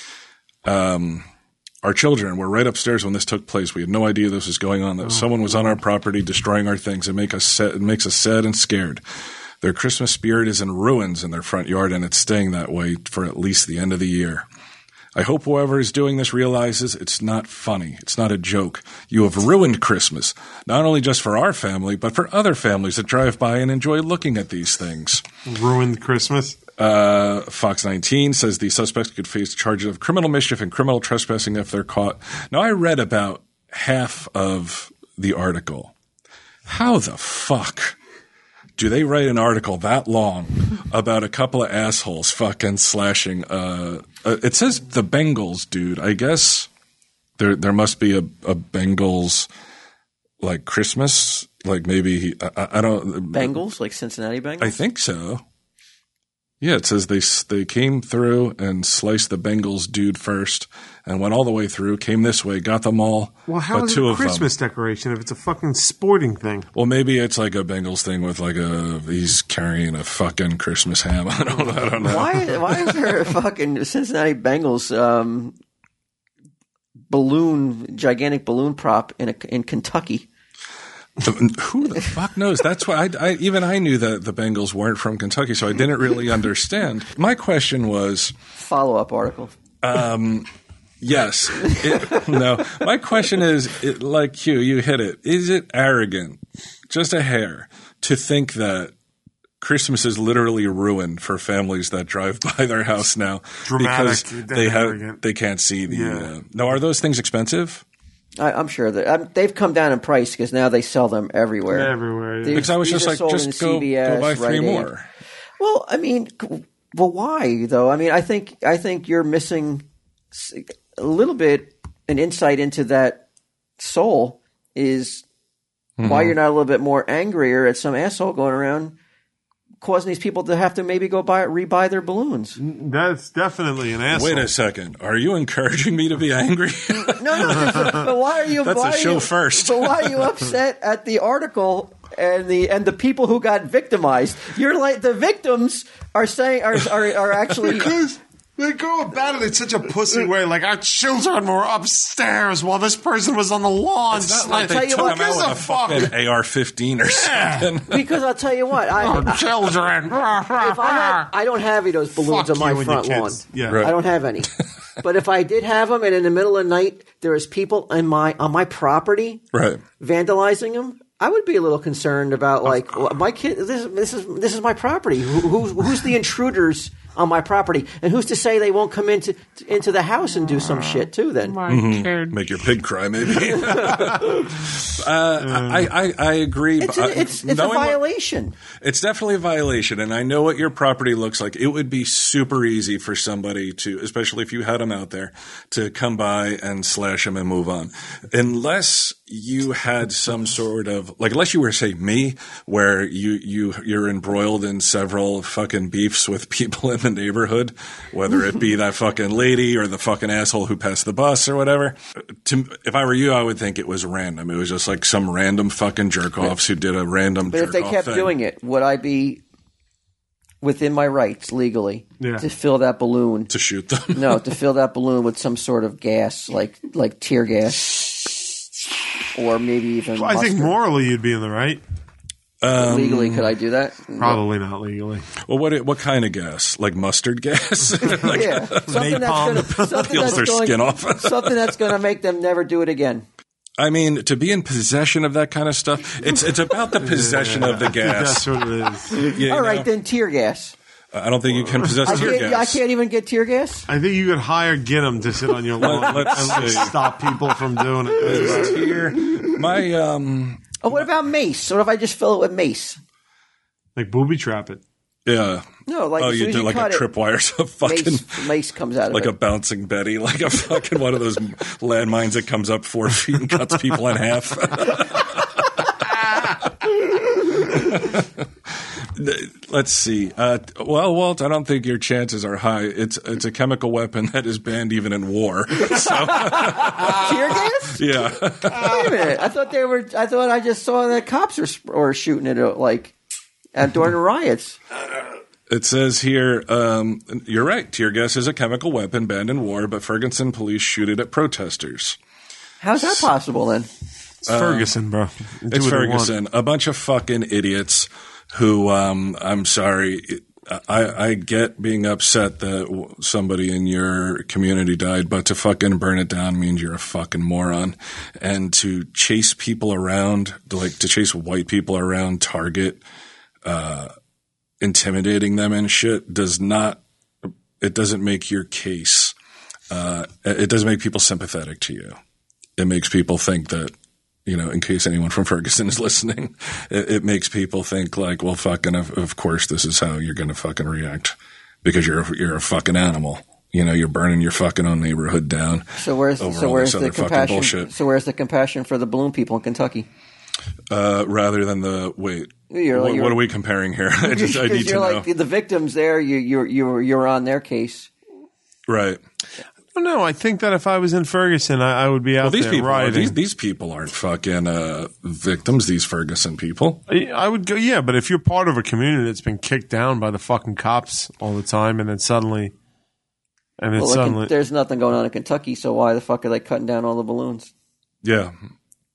Um, our children were right upstairs when this took place. We had no idea this was going on, that someone was on our property destroying our things. It, make us sa- it makes us sad and scared. Their Christmas spirit is in ruins in their front yard, and it's staying that way for at least the end of the year. I hope whoever is doing this realizes it's not funny. It's not a joke. You have ruined Christmas, not only just for our family, but for other families that drive by and enjoy looking at these things. Ruined Christmas. Uh, Fox 19 says the suspects could face charges of criminal mischief and criminal trespassing if they're caught. Now, I read about half of the article. How the fuck do they write an article that long about a couple of assholes fucking slashing? Uh, uh, it says the Bengals, dude. I guess there there must be a, a Bengals like Christmas, like maybe he, I, I- I don't. Bengals like Cincinnati Bengals. I think so. Yeah, it says they they came through and sliced the Bengals dude first, and went all the way through. Came this way, got them all. Well, how but is two it a of them- Christmas decoration if it's a fucking sporting thing? Well, maybe it's like a Bengals thing with like a he's carrying a fucking Christmas ham. I don't, I don't know. Why? Why is there a fucking Cincinnati Bengals um, balloon, gigantic balloon prop in a, in Kentucky? The- who the fuck knows? That's why I, I even I knew that the Bengals weren't from Kentucky, so I didn't really understand. My question was, Follow up article. yes, it- no. My question is, it, like you, you hit it. Is it arrogant, just a hair, to think that? Christmas is literally ruined for families that drive by their house now Dramatic, because they have arrogant. they can't see the. Yeah. Uh, now, are those things expensive? I, I'm sure that um, they've come down in price because now they sell them everywhere. Everywhere. These- yeah. Because I was these just are like, sold just in go, CVS, go buy three Rite Aid. more. Well, I mean, c- well, why though? I mean, I think I think you're missing s- a little bit an insight into that soul is why you're not a little bit more angrier at some asshole going around causing these people to have to maybe go buy rebuy their balloons. That's definitely an asshole. Wait a second. Are you encouraging me to be angry? No, no. but why are you? That's a why are show you- first. But why are you upset at the article and the and the people who got victimized? You're like the victims are saying are are, are actually. Because they go about it in such a pussy way, like our children were upstairs while this person was on the lawn. Not like tell they you took what, him out gives with a a fucking AR-15 or something. Because I'll tell you what, I, Oh, Our children. if I, had, I don't have any of those balloons Fuck on my you and front your lawn. kids. Yeah. Right. I don't have any. but if I did have them, and in the middle of the night there is people in my on my property right. vandalizing them, I would be a little concerned about like well, my kid. This this is this is my property. Who, who's who's the intruders on my property, and who's to say they won't come into into the house and do some shit too? Then Make your pig cry, maybe. uh, I, I, I agree. it's but a, I- it's it's a knowing what- violation. It's definitely a violation, and I know what your property looks like. It would be super easy for somebody to, especially if you had them out there, to come by and slash them and move on. Unless you had some sort of like, unless you were say me, where you you you're embroiled in several fucking beefs with people in the neighborhood, whether it be that fucking lady or the fucking asshole who passed the bus or whatever. To, if I were you, I would think it was random. It was just like some random fucking jerk offs who did a random. But if they kept doing it, would I be within my rights legally Yeah. to fill that balloon? to shoot them. no, to fill that balloon with some sort of gas, like like tear gas, or maybe even I think mustard. morally you'd be in the right. legally. Could I do that? Probably not legally. Well, what what kind of gas? Like mustard gas? like Yeah, something Napalm that's gonna, something that's peels their going, skin off. something that's going to make them never do it again. I mean, to be in possession of that kind of stuff, it's it's about the possession of the That's gas. what it is. you All right, know? then tear gas. I don't think you can I possess tear can't, I gas. can't even get tear gas. I think you could hire Ginnam to sit on your lawn Let's and like, see. stop people from doing it. Tear- My um, Oh, what about mace? What if I just fill it with mace? Like booby trap it. yeah. No, like oh, as soon you as did you like a cut it, tripwire, so fucking. mace, mace comes out of Like it. a bouncing Betty, like a fucking one of those landmines that comes up four feet and cuts people in half. Let's see. Uh, well, Walt, I don't think your chances are high. It's it's a chemical weapon that is banned even in war. So, tear gas. yeah, Wait a minute. I thought they were. I thought I just saw the cops are sp- or shooting it uh, like at during the riots. it says here. Um, you're right. Tear gas is a chemical weapon banned in war, but Ferguson police shoot it at protesters. How's that possible then? It's Ferguson, bro. Do It's what they want. Ferguson. A bunch of fucking idiots who, um, I'm sorry. it- I, I get being upset that w- somebody in your community died, but to fucking burn it down means you're a fucking moron. And to chase people around, like to chase white people around Target, uh, intimidating them and shit does not, it doesn't make your case. Uh, it doesn't make people sympathetic to you. It makes people think that you know, in case anyone from Ferguson is listening, it, it makes people think like, well, fucking, of, of course, this is how you're going to fucking react because you're a, you're a fucking animal. You know, you're burning your fucking own neighborhood down. So where's over so all where's this the other fucking compassion? bullshit. So where's the compassion for the balloon people in Kentucky? uh, rather than the wait. You're what, like- what are we comparing here? I just I 'Cause need to you're know. like the, the victims there. You you you you're on their case. right. No, I think that if I was in Ferguson, I, I would be out Well, these there people are, rioting. these these people aren't fucking uh, victims. These Ferguson people. I would go, yeah, but if you're part of a community that's been kicked down by the fucking cops all the time, and then suddenly, and then Well, look, suddenly, in- there's nothing going on in Kentucky, so why the fuck are they cutting down all the balloons? Yeah.